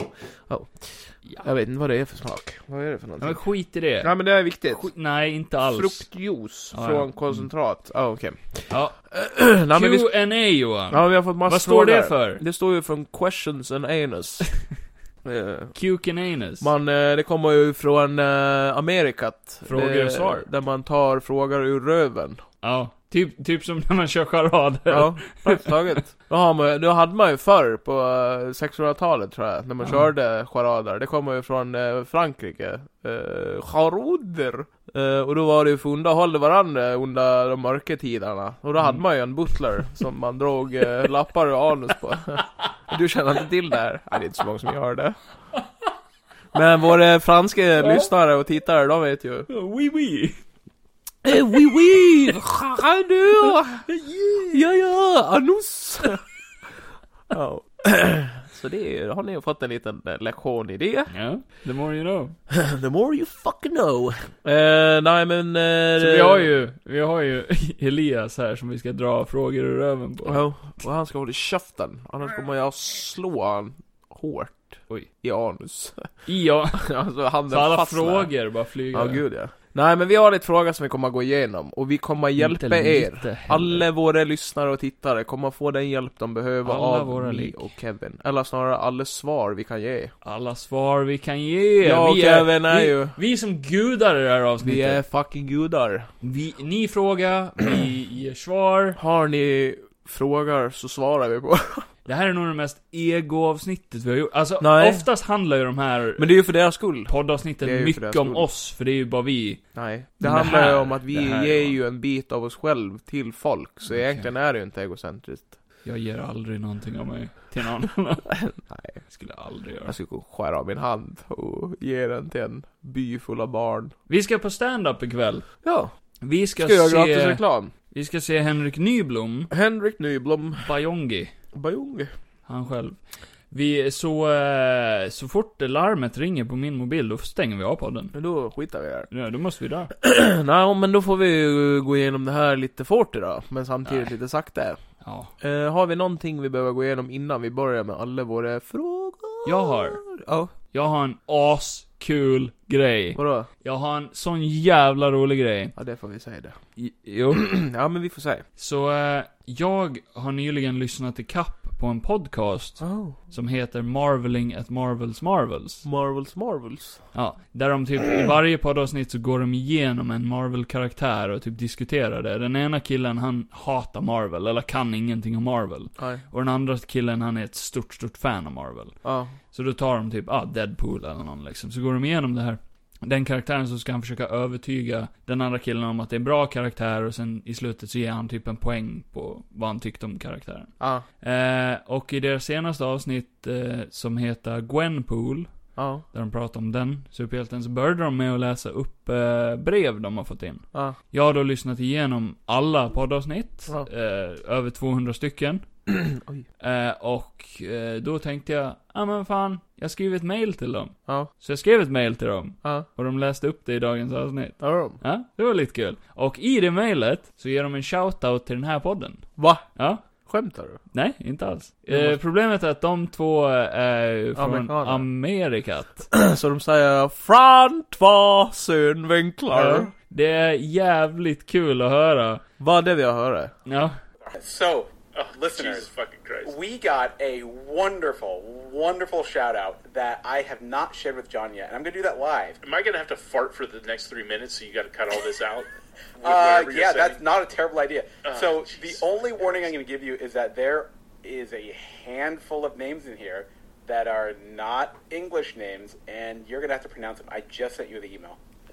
Oh. Jag vet inte vad det är för smak. Vad är det för Ja, men någonting? skit i det. Nej men det är viktigt. Skit- Nej, inte alls. Fruktjuice Ja, ja. från Mm. koncentrat. Ja, ah, okej. Ja. Nej, men vi, sk- Q&A Johan. ja, vi har fått massor Vad står det frågor. för? Det står ju från questions and anus. Eh, Cuke and anus. man, eh, det kommer ju från eh, Amerikat. Frågor och Det- svar. Där man tar frågor ur röven. Ja. Typ, typ som när man kör charader. Ja, praktiskt taget. Då, har man, då hade man ju förr på eh, 1600-talet tror jag, när man Ja. körde charader. Det kommer ju från eh, Frankrike. Eh, charader. Eh, och då var det ju för underhålla varandra under de mörka tiderna. Och då hade Mm. man ju en butler som man drog eh, lappar och anus på. du känner inte till det här? Nej, det är inte så många som gör det. Men våra franska lyssnare och tittare, de vet ju. Oui, oui. Eh, oui, oui! Radio! Ja, ja! Anus! ja. Så det är, har ni ju fått en liten eh, lektion i det. Ja, the more you know. The more you fucking know. Eh, nej men... eh, Så vi har ju, vi har ju Elias här som vi ska dra frågor ur röven på. Ja, och han ska hålla käften. Annars kommer jag slå han hårt. Oj. I anus. Ja, alltså handen så alla fastnar. frågor bara flyger. Ja, gud ja. Nej men vi har lite frågor som vi kommer att gå igenom. Och vi kommer att hjälpa er. Alla våra lyssnare och tittare kommer att få den hjälp de behöver Alla av våra mig lik. och Kevin. Eller snarare alla svar vi kan ge. Alla svar vi kan ge. Jag och vi Kevin är vi, ju- Vi är som gudar i det här avsnittet. Vi är fucking gudar. Vi, ni frågar, vi ger svar. Har ni frågor så svarar vi på. Det här är nog det mest ego-avsnittet vi har gjort. Alltså, Nej. oftast handlar ju de här Men det är ju för deras skull. Det är poddavsnitten ju för mycket deras om skull. oss, för det är ju bara vi. Nej. Det Det handlar ju här- om att vi det här ger då. ju en bit av oss själv till folk. Så Okej. egentligen är det ju inte egocentriskt. Jag ger aldrig någonting av mig till någon annan. Nej. Skulle aldrig göra. Jag skulle gå och skära av min hand och ge den till en by full av barn. Vi ska på stand-up ikväll. Ja. Vi ska, Ska jag göra gratis se... reklam? Vi ska se Henrik Nyblom, Henrik Nyblom Bajongi, Bajong. han själv. Vi, så, eh, så fort larmet ringer på min mobil, då stänger vi av podden. Men då skitar vi i det Ja, då måste vi dö. här. Nej, men då får vi ju gå igenom det här lite fort idag. Men samtidigt Nej. lite sakta. Ja. Eh, har vi någonting vi behöver gå igenom innan vi börjar med alla våra frågor? Jag har. Ja, Jag har en askul grej. vadå? Jag har en sån jävla rolig grej. Ja, det får vi säga det. I- Jo. ja, men vi får säga. Så, eh, jag har nyligen lyssnat i kapp på en podcast Oh. som heter Marveling at Marvels Marvels. Marvels Marvels. Ja, där de typ i varje poddavsnitt så går de igenom en Marvel-karaktär och typ diskuterar det. Den ena killen han hatar Marvel, eller kan ingenting om Marvel. Nej. Och den andra killen han är ett stort, stort fan av Marvel. Ja. Så då tar de typ, ah, Deadpool eller någon liksom. Så går de igenom det här. Den karaktären så ska han försöka övertyga den andra killen om att det är en bra karaktär och sen i slutet så ger han typ en poäng på vad han tyckte om karaktären. Ja. Eh, och i deras senaste avsnitt eh, som heter Gwenpool, Ja. där de pratar om den superhjälten, så började de med att läsa upp eh, brev de har fått in. Ja. Jag har då lyssnat igenom alla poddavsnitt, Ja. eh, över 200 stycken. Oj. Eh, och eh, då tänkte jag, ja men fan, jag skriver ett mail till dem. Ja. Så jag skrev ett mail till dem, Ja. och de läste upp det i dagens avsnitt. Är de? Ja, det var lite kul. Och i det mailet så ger de en shoutout till den här podden. Va? Ja. Skämtar du? Nej, inte alls. Jag måste- Eh, problemet är att de två är från Amerikaner. Amerikat. Så de säger från två synvinklar. Ja, Det är jävligt kul att höra. Vad det vi har hört? Ja. So, uh, listeners, Jesus fucking Christ. we got a wonderful, wonderful shout out that I have not shared with John yet, and I'm gonna do that live. Am I gonna have to fart for the next three minutes? So you got to cut all this out. Uh, With whatever you're yeah, saying? Uh, that's not a terrible idea. so jeez. the only warning I'm gonna give you is that there is a handful of names in here that are not English names, and you're gonna have to pronounce them. I just sent you the email.